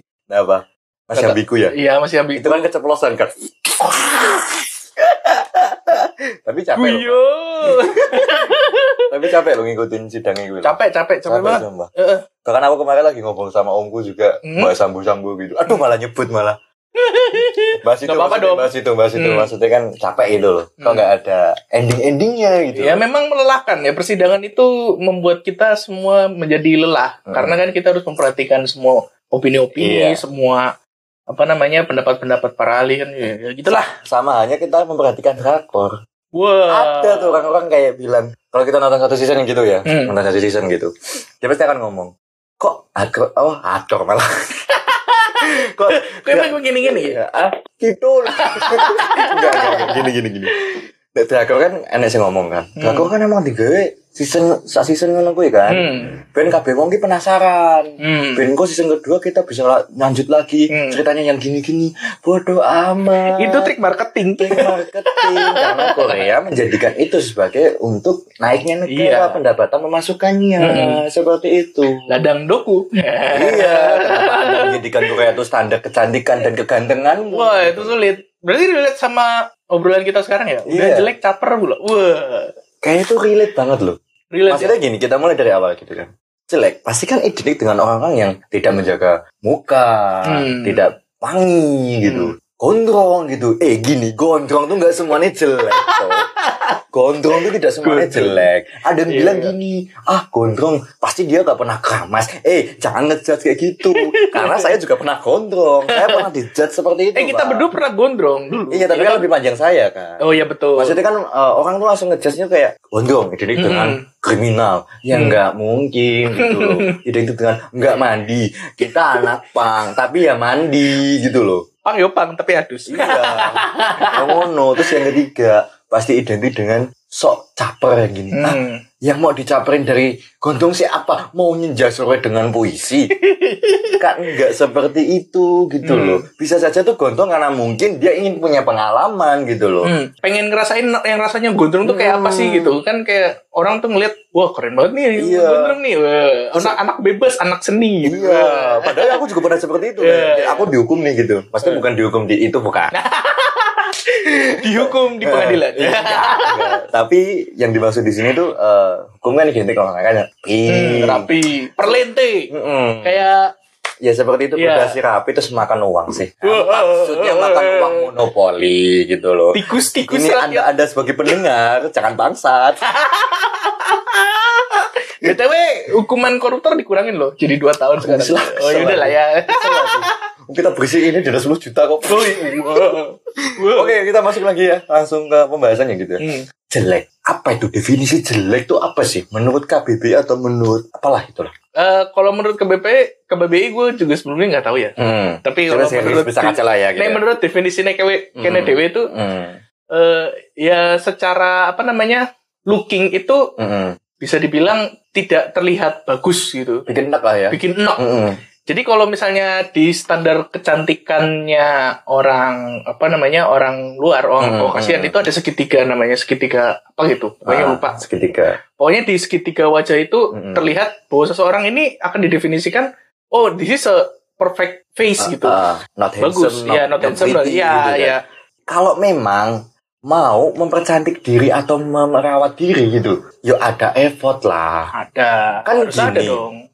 Kenapa? Masih Kata- ambiku ya? Iya masih ambil. Itu kan keceplosan kan? Tapi capek loh. Guyo. Tapi capek lo ngikutin sidang itu. loh. capek capek capek banget. sumpah. Heeh. Bahkan aku kemarin lagi ngobrol sama omku juga Hmm. bahas sambu-sambu gitu. Aduh malah nyebut malah. Bahas itu, Gak apa-apa maksudnya dong. bahas itu, bahas itu. Hmm. Maksudnya kan capek itu loh. Kok Hmm. gak ada ending-endingnya gitu. Ya memang melelahkan ya persidangan itu membuat kita semua menjadi lelah Hmm. karena kan kita harus memperhatikan semua opini-opini, Iya. semua apa namanya pendapat-pendapat para ahli kan ya, ya gitulah. Sama hanya kita memperhatikan drakor. Wah. ada tuh orang-orang kayak bilang kalau kita nonton satu season yang gitu ya Hmm. nonton satu season gitu dia pasti akan ngomong kok aktor oh aktor malah kok Kayak emang gini-gini. ya, ah, gitu Enggak, enggak, enggak. gini gini gini Nek drakor kan enak sih ngomong kan Hmm. drakor kan emang digawe season sak season ngono kuwi kan Hmm. ben kabeh wong ki penasaran Hmm. Ben kok season kedua kita bisa la- lanjut lagi Hmm. ceritanya yang gini-gini bodoh amat Itu trik marketing. marketing marketing karena Korea menjadikan itu sebagai untuk naiknya negara Iya. pendapatan pemasukannya Mm-mm. Nah. seperti itu Ladang doku. iya kenapa Anda menjadikan Korea itu standar kecantikan dan kegantengan Wah itu sulit. Berarti relate sama obrolan kita sekarang ya? Udah Iya. jelek caper pula. Wah. kayaknya itu relate banget loh Relate ya? maksudnya gini kita mulai dari awal gitu kan jelek pasti kan identik dengan orang-orang yang tidak menjaga muka Hmm. tidak wangi gitu gondrong gitu eh gini gondrong tuh nggak semuanya jelek Sob. gondrong tuh tidak semuanya Gondrong. jelek ada yang Iya, bilang iya. gini ah gondrong pasti dia gak pernah keramas eh jangan ngejudge kayak gitu karena saya juga pernah gondrong saya pernah dijudge seperti itu Eh kita Pak. berdua pernah gondrong dulu. iya tapi kan lebih panjang saya kan Oh iya betul. Maksudnya kan eh, orang tuh langsung ngejudge-nya kayak "Oh, gondrong identik Mm-mm. dengan kriminal. Ya Mm. nggak mungkin gitu loh. identik dengan nggak mandi. Kita anak pang tapi ya mandi gitu loh. pang yo pang tapi adus. Iya. Ya ngono. Terus yang ketiga pasti identik dengan sok caper yang gini. Ah, Hmm. yang mau dicaperin dari gondrong sih apa? Mau nyenja sore dengan puisi? kan nggak seperti itu gitu Mm. loh. Bisa saja tuh gondrong karena mungkin dia ingin punya pengalaman gitu loh. Hmm. Pengen ngerasain yang rasanya gondrong tuh kayak apa sih Hmm. gitu kan kayak orang tuh ngeliat wah keren banget nih Iya. gondrong nih Wah, anak anak bebas anak seni gitu. Iya, padahal aku juga pernah seperti itu. Iya, kan. iya. Aku dihukum nih gitu. Maksudnya bukan dihukum di itu bukan. dihukum di pengadilan. Iya, enggak, enggak. Tapi yang dimaksud di sini tuh eh, hukum kan identik dengan olahraga Hmm, rapi, perlente. Kayak Ya seperti itu Iya. berdasi rapi terus makan uang sih. Wah, Maksudnya makan uang monopoli gitu loh. tikus-tikus Ini anda, rakyat. anda sebagai pendengar jangan bangsat. BTW hukuman koruptor dikurangin loh. Jadi 2 tahun sekarang. Bisa lah, oh bisa yaudah lah. lah ya. Kita berisi ini dari 10 juta kok. iya. Oke. Oke, kita masuk lagi ya langsung ke pembahasannya gitu. ya. Hmm. jelek. Apa itu definisi jelek itu apa sih? Menurut KBBI atau menurut apalah itulah. Eh, kalau menurut KBP, KBBI gue juga sebelumnya nggak tahu ya. Hmm. Tapi Coba kalau serius menurut bisa kaca lah ya gitu. Nek ya. menurut definisinya kewe, kene Hmm. dewe itu Hmm. eh, ya secara apa namanya looking itu Hmm. bisa dibilang tidak terlihat bagus gitu, Bikin enak lah ya. bikin enak. Hmm. Jadi kalau misalnya di standar kecantikannya orang apa namanya orang luar orang Hmm. Caucasian itu ada segitiga namanya segitiga apa gitu, pokoknya Ah, lupa. Segitiga. Pokoknya di segitiga wajah itu Mm-mm. terlihat bahwa seseorang ini akan didefinisikan, oh this is a perfect face gitu. Ah, not handsome. Bagus, ya not handsome, pretty, ya, gitu kan. ya. Kalau memang mau mempercantik diri atau merawat diri gitu, yo ada effort lah. Ada. Kan Harus ada gini. dong.